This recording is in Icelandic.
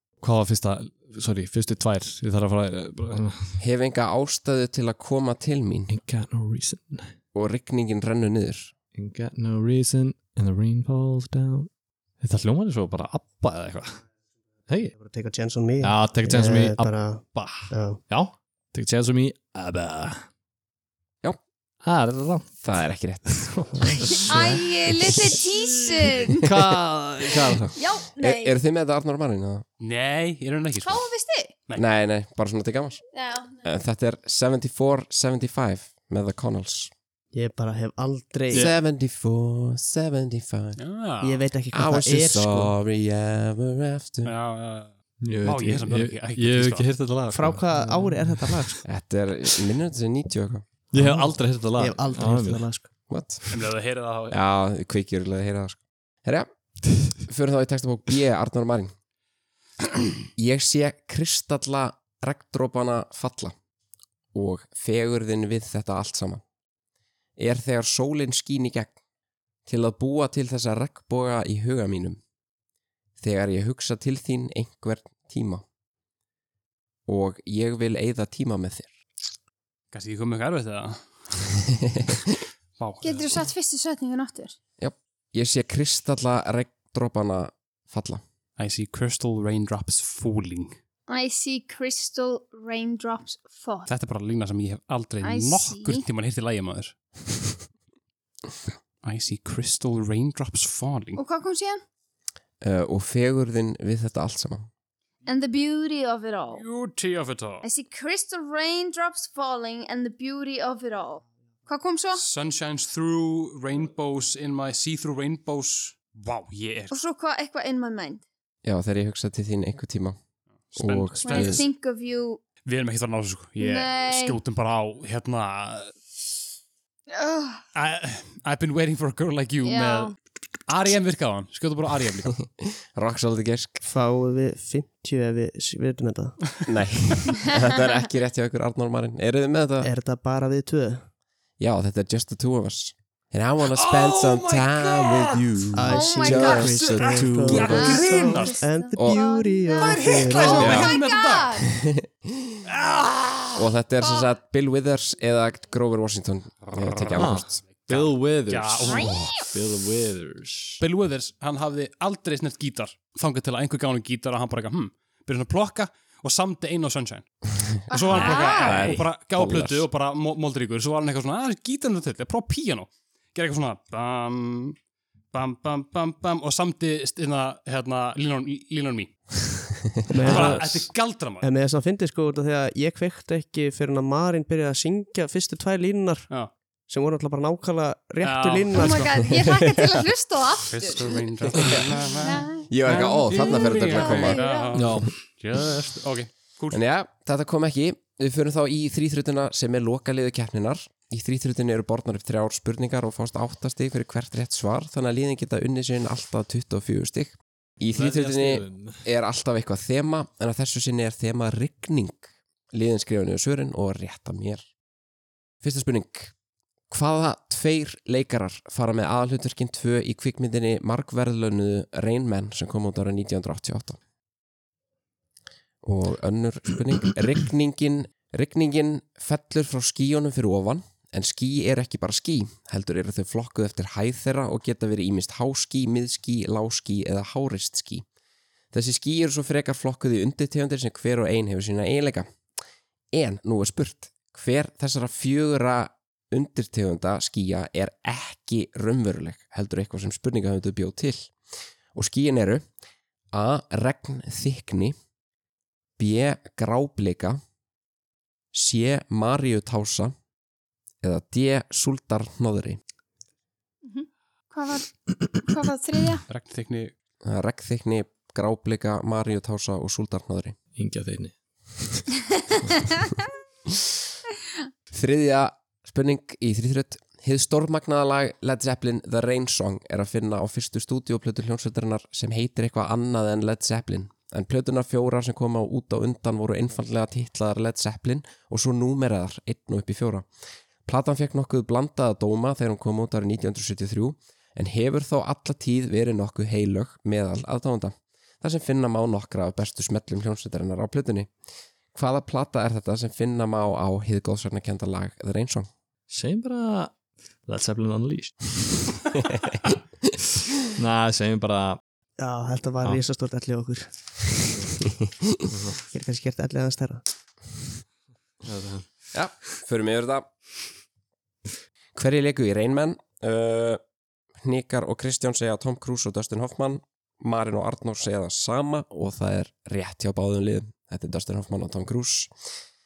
Hvað var fyrsta, sorry, fyrstu tvær Ég þarf að fara, eh, bara, hérna Hef enga ástæðu til að koma til mín Ain't got no reason og rigningin rennur niður. Ain't got no reason and the rain falls down Þetta hljómar er svo bara Abba eða eitthvað Hei Ég bara teka chance on me Já, take a chance on me Eh, Abba Bara, já Já, take a chance on me Abba Já. Það er þetta rann Það er ekki rétt. Æ, litli tísin. Hvað hva er það? Já, Er, nei. eru þið með þetta Arnar og Marín? eða? Nei, ég hérna raun ekki sko. Fáum við stið? Nei. Nei, nei, bara svona til gamans. Já. En Þetta er 74-75 með The Connells. Ég bara hef aldrei 74-75 Já, Ég veit ekki I hvað was það er just sko sorry ever after já, já. Ég Má, veit ég er ekki, samt alveg ekki- ég- ég hef ekki ekki heyrt þetta lag sko. Frá hvað ári er þetta lag sko? Þetta er, minnur þetta sem 90 og eitthvað Ég hef aldrei heyrt þetta lag Ég hef aldrei Já, mér. heyrt þetta lag sko What? En ef það heyrið það þá Já, kveikjur að heyra það sko Herja, Fyrir þá í textabók B. Arnar Marín Ég sé kristalla regndrópana falla og fegurðin við þetta allt saman er þegar sólin skín í gegn til að búa til þessa regnboga í huga mínum þegar ég hugsa til þín einhvern tíma og ég vil eigða tíma með þér Kanski ég kom með eitthvað erfitt eða? Vá. Getur þú satt fyrstu sötningu náttur? Ég sé kristalla regndrópana falla I see crystal raindrops falling. I see crystal raindrops fall Þetta er bara lína sem ég hef aldrei I nokkur see. tíman hýrt í lægi maður. I see crystal raindrops falling. Og hvað kom síðan? uh, og fegurðin við þetta allt saman And the beauty of it all Beauty of it all. I see crystal raindrops falling and the beauty of it all Hvað kom svo? Sun shines through rainbows in my see-through rainbows. Vá, ég er Og svo hvað eitthvað in my mind Já, þegar ég hugsa til þín einhvern tíma spennt. Og- When I spennt. think of you Við erum ekki þarna á þessu sko. Ég Nei. skjótum bara á hérna Ugh, I, I've been waiting for a girl like you Já. með R.E.M. virkaðan. Skjótum bara á E R.E.M. líka. Rocksaldi Gersk Fáum við 50 ef við s- vitum þetta Nei, þetta er ekki rétt hjá ykkur Arnór Marín Eru þið með þetta? Er þetta bara við tvö? Já, þetta er Just the Two of Us And I wanna spend some time with you Oh my God. Just Þetta er the two ekki of us. grínast. And the Og- beauty of Það er it Hitler Oh all. Já. my Með god Og þetta er sem sagt Bill Withers eða Grover Washington Ég tekja ákvæmst Bill Withers Já, oh ó. Bill Withers Bill Withers, hann hafði aldrei snert gítar þangað til að einhver gáði gítar og hann bara eitthvað, hm, byrja svona að plokka og samdi einu á Sunshine og svo var hann bara, eitthvað, "Ah," Nei. og bara gáði Bólas. plötu og bara móldríkur, svo var hann eitthvað svona að gítarinn er til, ég prófa píano gera eitthvað svona bam, bam, bam, bam, bam og samdi hérna, hérna, línan mý Með bara, það- þetta er galdra maður En með þess að fyndi sko út af því að ég kveikti ekki fyrir hann að Marín byrjaði að syngja fyrstu tvær línunar Já. sem voru alltaf bara nákvæmlega Já. réttu Oh my línunar sko. god, ég hlakka til að hlusta á það aftur Crystal raindrops, la, la, la. Ég var eitthvað, ó, þarna fer þetta að koma Já, just, ok En já, þetta kom ekki Við förum þá í þrýþrutina sem er lokaliðu keppninar Í þrýþrutinu eru borðnar upp þrjár spurningar og fást áttastig fyrir hvert rétt svar þannig að liðin geta unnið sér inn alltaf 24 stig Í þrýþrutinni er alltaf eitthvað þema en að þessu sinni er þema rigning liðin skrifa niður svörin og rétta mér Fyrsta spurning Hvaða tveir leikarar fara með aðalhutverkin tvö í kvikmyndinni markverðlönu Rain Man sem kom út ára 1988 og önnur spurning Rigningin, rigningin fellur frá skíunum fyrir ofan en skí er ekki bara skí heldur eru þau flokkuð eftir hæð þeirra og geta verið ímist háskí, miðskí, láskí eða hárist skí Þessi ský eru svo frekar flokkuð í undirtegundir sem hver og ein hefur sína eiginleika. En nú er spurt, hver þessara fjögura undirtegunda skýja er ekki raunveruleg, heldur eitthvað sem spurningahöndu bjóð til. Og skýin eru A. Regnþykni B. Grábleika C. Maríutása eða D. Suldarnóðri. Hvað var, hvað var þriðja? Regnþykni Regnþykni, grábleika, maríutása og suldarnóðri. Inga þeirni Þriðja spurning í þrýþrött Hið stórmagnaða lag Led Zeppelin The Rain Song er að finna á fyrstu stúdíoplötu hljónsveitarinnar sem heitir eitthvað annað en Led Zeppelin en plötuna fjórar sem koma út á undan voru einfallega titlaðar Led Zeppelin og svo númeraðar einn og upp í fjóra Platan fekk nokkuð blandaða dóma þegar hún kom út árið 1973 en hefur þó alla tíð verið nokkuð heilög meðal aðdáðanda þar sem finna má nokkra af bestu smellum hljónsveitarinnar á plötunni Hvaða plata er þetta sem finna má á hið góðsvarnakenda lag The Rain Song? Segjum bara Let's Zeppelin Unleashed Næ, segjum bara Já, þetta var Já. risastórt ellið okkur. Ég er kannski gert ellið aðeins stærra. Já, förum yfir þetta Hverju leiku í Rain Man? Uh, Hnikar og Kristján segja Tom Cruise og Dustin Hoffman Marin og Arnór segja það sama og það er rétt hjá báðum liðum Þetta er Dustin Hoffman og Tom Cruise